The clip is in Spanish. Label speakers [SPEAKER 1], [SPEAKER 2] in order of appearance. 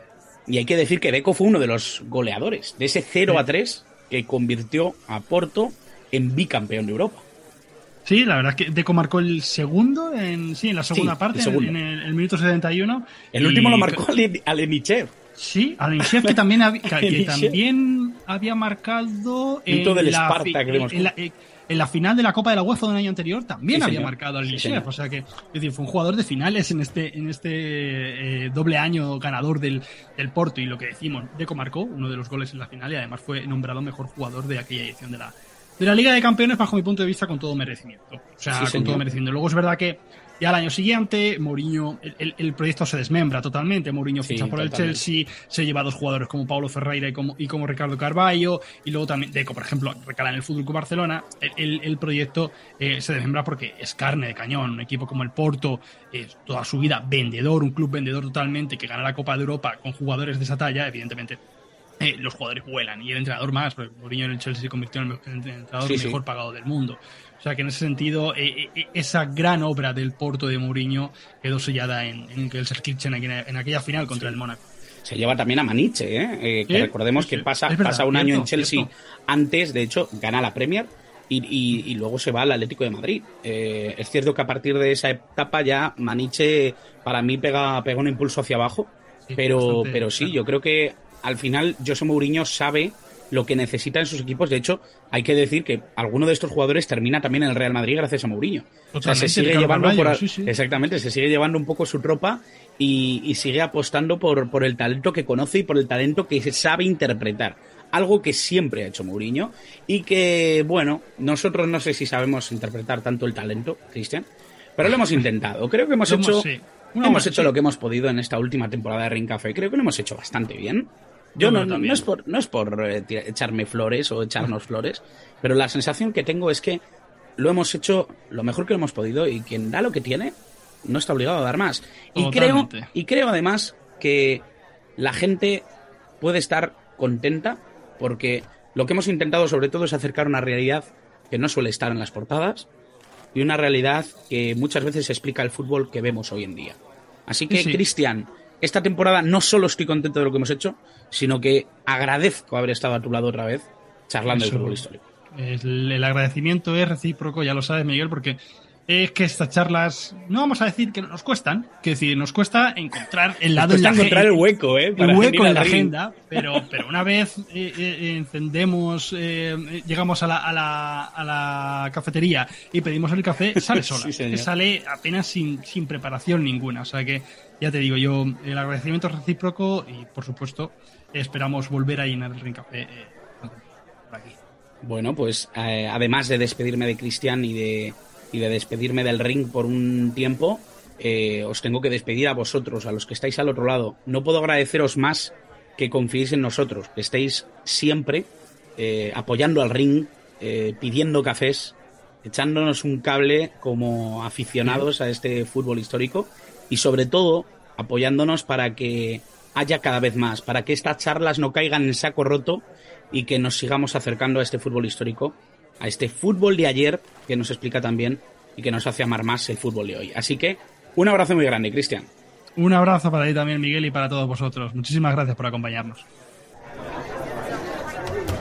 [SPEAKER 1] y hay que decir que Deco fue uno de los goleadores, de ese 0 a 3 que convirtió a Porto en bicampeón de Europa.
[SPEAKER 2] Sí, la verdad es que Deco marcó el segundo en, sí, en la segunda parte, en, el, minuto 71.
[SPEAKER 1] El último lo marcó Alenichev.
[SPEAKER 2] Sí, Alenichev que también, había, que también había marcado
[SPEAKER 1] en, del la,
[SPEAKER 2] en, la, final de la Copa de la UEFA de un año anterior también había marcado Alenichev. o sea que es decir, fue un jugador de finales en este, en este eh, doble año ganador del, del Porto. Y lo que decimos, Deco marcó uno de los goles en la final y además fue nombrado mejor jugador de aquella edición de la, de la Liga de Campeones, bajo mi punto de vista, con todo merecimiento. O sea, con todo merecimiento. Luego es verdad que ya al año siguiente, Mourinho, el, proyecto se desmembra totalmente. Mourinho ficha por el Chelsea, se lleva a dos jugadores como Paulo Ferreira y como, y como Ricardo Carballo, y luego también Deco, por ejemplo, recala en el Fútbol Club Barcelona. El, proyecto eh, se desmembra porque es carne de cañón. Un equipo como el Porto, toda su vida vendedor, un club vendedor totalmente, que gana la Copa de Europa con jugadores de esa talla, evidentemente eh, los jugadores vuelan y el entrenador más, porque Mourinho en el Chelsea se convirtió en el entrenador mejor pagado del mundo. O sea que en ese sentido, eh, eh, esa gran obra del Porto de Mourinho quedó sellada en, en el Serkirchen en, aquella final contra el Mónaco.
[SPEAKER 1] Se lleva también a Maniche, ¿eh? que recordemos que pasa, pasa un año en Chelsea antes, de hecho, gana la Premier y, luego se va al Atlético de Madrid. es cierto que a partir de esa etapa ya Maniche para mí pega, pega un impulso hacia abajo, pero, pero sí, yo creo que al final José Mourinho sabe lo que necesita en sus equipos. De hecho, hay que decir que alguno de estos jugadores termina también en el Real Madrid gracias a Mourinho. O sea, se sigue llevando exactamente, se sigue llevando un poco su tropa y, sigue apostando por, por el talento que conoce y por el talento que sabe interpretar. Algo que siempre ha hecho Mourinho y que, bueno, nosotros no sé si sabemos interpretar tanto el talento, Cristian, pero lo hemos intentado. Creo que hemos hecho, hemos hecho lo que hemos podido en esta última temporada de Ring Café. Creo que lo hemos hecho bastante bien. Yo no, no, es por, no es por eh, echarme flores o echarnos flores, pero la sensación que tengo es que lo hemos hecho lo mejor que hemos podido y quien da lo que tiene no está obligado a dar más. Y creo, y creo además que la gente puede estar contenta porque lo que hemos intentado sobre todo es acercar una realidad que no suele estar en las portadas y una realidad que muchas veces explica el fútbol que vemos hoy en día. Así que, Cristian, esta temporada no solo estoy contento de lo que hemos hecho, sino que agradezco haber estado a tu lado otra vez charlando del fútbol histórico.
[SPEAKER 2] El, agradecimiento es recíproco, ya lo sabes, Miguel, porque es que estas charlas, no vamos a decir que nos cuestan, que decir, nos cuesta encontrar el lado
[SPEAKER 1] en la encontrar el hueco, ¿eh?
[SPEAKER 2] el hueco en la agenda, pero, pero una vez eh, eh, encendemos, eh, llegamos a la, a, la, a la cafetería y pedimos el café, sale sola. sale apenas sin, sin preparación ninguna. O sea que ya te digo, yo el agradecimiento recíproco y por supuesto esperamos volver a llenar el Ring Café eh, por aquí.
[SPEAKER 1] Bueno, pues eh, además de despedirme de Cristian y de, y de despedirme del ring por un tiempo, eh, os tengo que despedir a vosotros, a los que estáis al otro lado. No puedo agradeceros más que confiéis en nosotros, que estéis siempre apoyando al ring, pidiendo cafés, echándonos un cable como aficionados a este fútbol histórico y sobre todo apoyándonos para que haya cada vez más, para que estas charlas no caigan en saco roto y que nos sigamos acercando a este fútbol histórico, a este fútbol de ayer que nos explica también y que nos hace amar más el fútbol de hoy. Así que un abrazo muy grande, Cristian.
[SPEAKER 2] Un abrazo para ti también, Miguel, y para todos vosotros. Muchísimas gracias por acompañarnos.